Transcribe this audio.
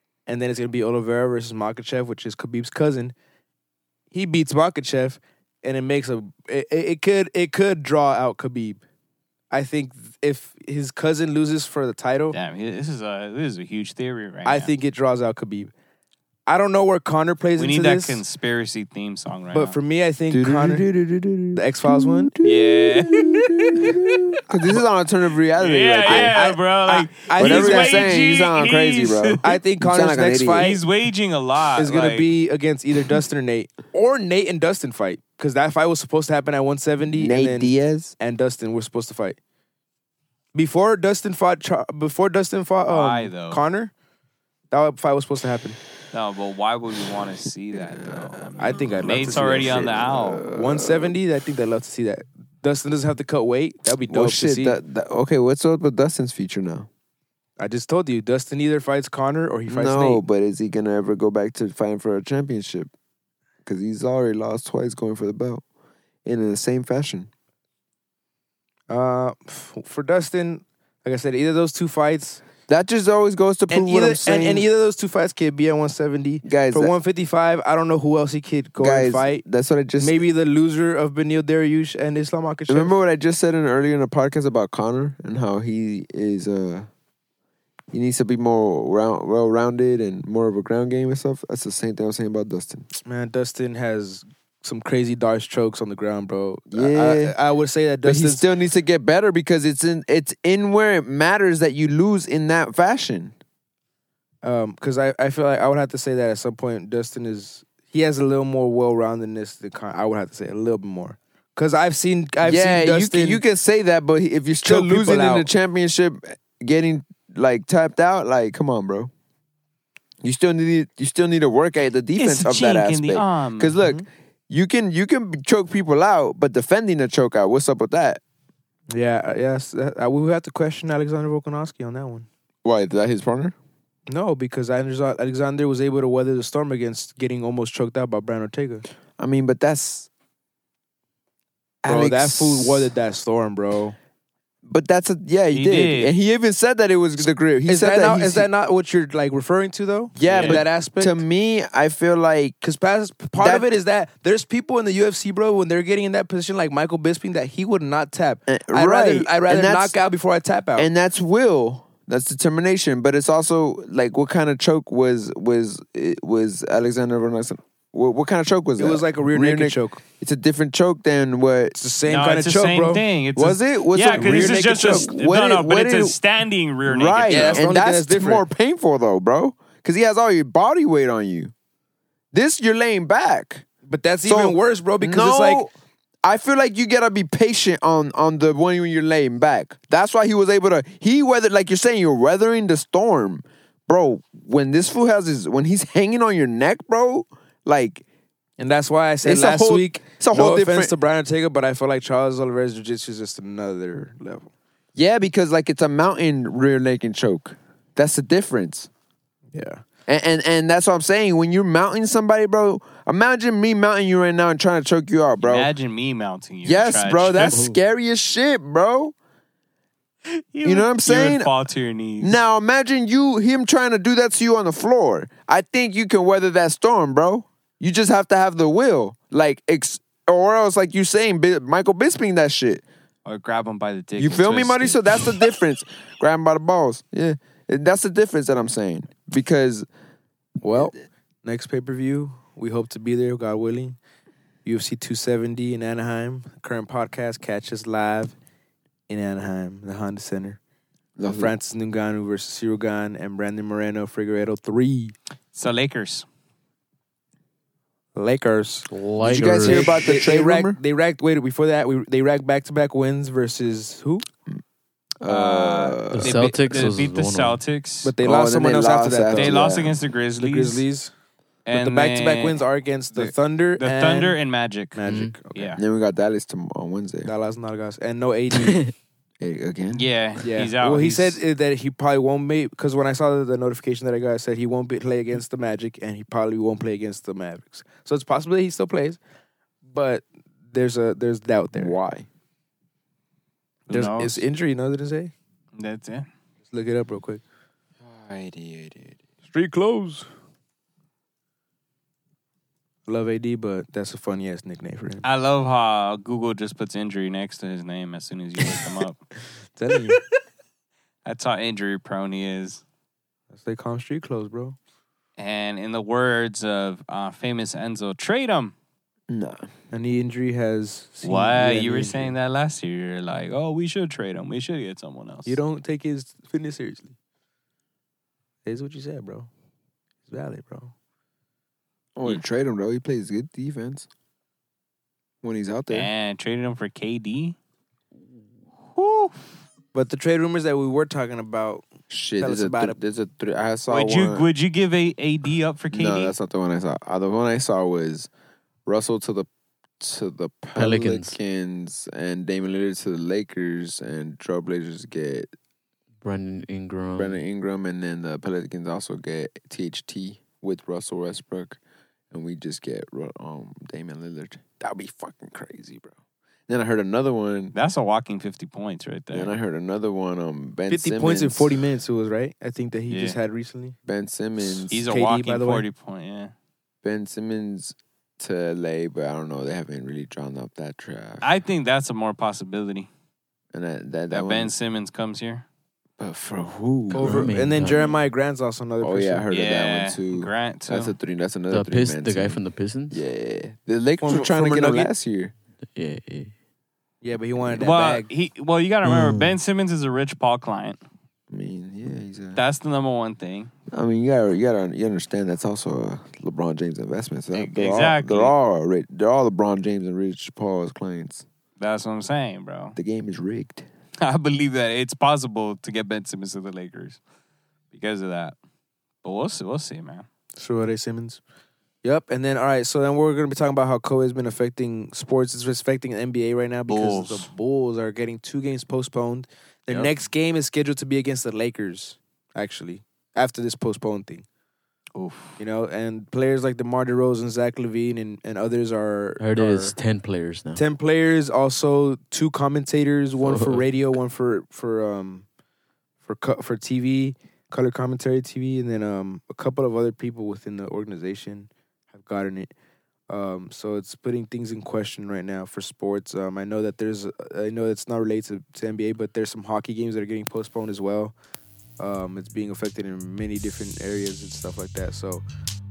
and then it's gonna be Oliveira versus Makachev, which is Khabib's cousin. He beats Makachev, and it makes a it, it it could it could draw out Khabib. I think if his cousin loses for the title, damn he- this is a this is a huge theory right I now. think it draws out Khabib. I don't know where Connor plays we into need that this, conspiracy theme song right but now. for me, I think Connor, the X Files one. yeah Cause this is on alternative yeah reality. like, yeah I- bro like I he's Whatever you're waging, saying, you sound crazy, he's- bro. I think You sound Connor's like an next idiot. fight he's waging a lot is gonna like- be against either Dustin or Nate, or Nate and Dustin fight because that fight was supposed to happen at 170. Nate and, then- Diaz. and Dustin were supposed to fight before Dustin fought. Char- before Dustin fought Why, um, though? Connor, that fight was supposed to happen. no but why would we want to see that though I think I'd love to Nate's see already that on shit. the owl 170. I think I'd love to see that. Dustin doesn't have to cut weight. That'd be dope Well, to see. Oh, shit. That, that, okay, what's up with Dustin's future now? I just told you, Dustin either fights Connor or he fights no, Nate. but is he gonna ever go back to fighting for a championship? Because he's already lost twice going for the belt in the same fashion. Uh, f- for Dustin, like I said, either those two fights, That just always goes to prove and what either I'm and, saying, and either of those two fights could be at 170. guys. for that- 155, I don't know who else he could go guys, and fight. that's what I just Maybe the loser of Benil Dariush and Islam Makhachev. Remember what I just said in earlier in the podcast about Connor and how he is uh he needs to be more round, well rounded and more of a ground game and stuff. That's the same thing I was saying about Dustin. man, Dustin has some crazy dark strokes on the ground, bro. I- Yeah. I, I would say that But he Dustin's still needs to get better because it's in it's in where it matters that you lose in that fashion. Um, because I, I feel like I would have to say that at some point Dustin is he has a little more well roundedness than Con- I would have to say a little bit more because I've seen I've yeah, seen Dustin you can you can say that, but if you're still choke people losing in the out. championship, getting like tapped out, like come on, bro. You still need you still need to work at the defense it's a of that chink in aspect. the arm Mm-hmm. Because look, You can you can choke people out, but defending a choke out, what's up with that? Yeah, uh, yes. That, I would have to question Alexander Volkanovski on that one. Why is that his partner? No, because Alexander Alexander was able to weather the storm against getting almost choked out by Brian Ortega. I mean, but that's Bro, that Alex- fool weathered that storm, bro. But that's a yeah, he, He did. did. and he even said that it was the grip. He is said that, not, he's- is that not what you're like referring to though? Yeah, In but that aspect. to me, I feel like Because part of That- it is that there's people in the UFC, bro, when they're getting in that position, like Michael Bisping, that he would not tap. Uh, I'd right. rather, I'd rather And that's- knock out before I tap out. and that's will that's determination but it's also like what kind of choke was was it was alexander von Alexander, what, what kind of choke was it that? was like a rear, naked neck- choke. it's a different choke than what It's the same no, kind it's of the choke, same bro. thing. It's was a, it was yeah, a because rear this is naked just choke? a What no, did- no, what but it's a did- standing rear naked. right Yeah, that's the and only thing that's, that's different. more painful though bro because he has all your body weight on you this you're laying back But that's So, even worse, bro, because no, it's like I feel like you gotta be patient on on the one when you're laying back. That's why he was able to he weathered like you're saying you're weathering the storm, bro. When this fool has his when he's hanging on your neck, bro, like And that's why I said It's a last whole- week. it's a whole no different- offense to Brian Ortega, but I feel like Charles Oliveira's jiu-jitsu is just another level. yeah, because like it's a mountain rear naked choke. That's the difference. Yeah, And, and and that's what I'm saying. When you're mounting somebody, bro, imagine me mounting you right now and trying to choke you out, bro. Imagine me mounting you. yes, Try- bro, that's scary as shit, bro. you know what I'm You saying? would fall to your knees. Now imagine you him trying to do that to you on the floor. I think you can weather that storm, bro. You just have to have the will, like, ex- or else, like you saying, Bi- Michael Bisping that shit. or grab him by the dick. You and feel me, twist Marty? it. So that's the difference. Grab him by the balls. Yeah, that's the difference that I'm saying because Well, next pay per view, we hope to be there, God willing. UFC 270 in Anaheim. Current podcast catch us live in Anaheim, the Honda Center. Lovely. Francis Ngannou versus Cirugan and Brandon Moreno Figueredo three. So Lakers. Lakers. Did you guys hear about the They- trade they rumor? racked, they racked. Wait, before that, we they racked back to back wins versus who? uh, The they Celtics beat, they was beat the one of them. Celtics. But they Oh, lost then someone they else after lost that. after they though. that. lost against the Grizzlies. the Grizzlies. But And the back to back then wins are against the, the- Thunder. the and Thunder and Magic. Magic. Okay. Yeah. then we got Dallas tomorrow on Wednesday Dallas Nagas and no AD. Hey, again. Yeah. Yeah. He's out. Well, he He's- said uh, that he probably won't be because when I saw the, the notification that I got, it said he won't be, play against the Magic and he probably won't play against the Mavericks. So it's possible that he still plays, but there's a there's doubt there. Why? Who There's knows? it's injury. You know what it say? That's it. Let's look it up real quick. Street close. Love AD, but that's a funny ass nickname for him. I love how Google just puts injury next to his name as soon as you look him up. telling you, That's how injury prone he is. that's they call him street clothes, bro. And in the words of uh, famous Enzo, trade him. No. And the injury has. seen Why? any You were injury. saying that last year. You're like, oh, we should trade him. We should get someone else. You don't take his fitness seriously. Is what you said, bro. It's valid, bro. Oh, Hmm. trade him, bro. He plays good defense when he's out there. And traded him for KD. Whew. But the trade rumors that we were talking about Shit, Tell there's us a, about th- it. there's a three. I saw Would you one- would you give a AD up for KD? No, that's not the one I saw. Uh, the one I saw was Russell to the to the Pelicans, Pelicans. and Damian Lillard to the Lakers, and Trailblazers get Brandon Ingram. Brandon Ingram, and then the Pelicans also get THT with Russell Westbrook, and we just get Ru- um Damian Lillard. That'd be fucking crazy, bro. Then I heard another one. That's a walking fifty points right there. Then I heard another one. Um, Ben 50 Simmons, points in 40 minutes, it was right. I think that he just Yeah. had recently. Ben Simmons. He's a KD, by walking the way. forty point. Yeah. Ben Simmons to LA, but I don't know. They haven't really drawn up that track. I think that's a more possibility and that that, that, that, one- Ben Simmons comes here. But for who? Over- Over, Drumming, and then huh? Jeremiah Grant's also another Oh person. yeah, I heard of that one too. Grant too. That's a three. That's another the, three Pist- man. the guy from the Pistons? yeah, the Lakers From- were trying to from get him Nugget? last year. Yeah. yeah. Yeah, but he wanted that well, bag. he well you got to remember Mm. Ben Simmons is a Rich Paul client. I mean, yeah, he's a. That's the number one thing. I mean, you gotta, you gotta, you understand that's also a LeBron James investment. So that- they're Exactly. All, they're all, ri- they're all LeBron James and Rich Paul's clients. That's what I'm saying, bro. The game is rigged. I believe that it's possible to get Ben Simmons to the Lakers because of that. But we'll see. We'll see, man. Sorority Simmons. Yep. And then all right, so then we're gonna be talking about how COVID has been affecting sports. It's affecting the NBA right now because Bulls. the Bulls are getting two games postponed. Their Yep. next game is scheduled to be against the Lakers, actually, after this postponed thing. Oof. You know, and players like DeMar DeRozan, Zach Levine, and, and others are Heard are- it is ten players now. Ten players, also two commentators, one for Fuck. radio, one for for um for co- for TV, color commentary TV, and then um a couple of other people within the organization have gotten it. Um, so it's putting things in question right now for sports. Um, I know that there's, I know it's not related to, to NBA, but there's some hockey games that are getting postponed as well. Um, it's being affected in many different areas and stuff like that. So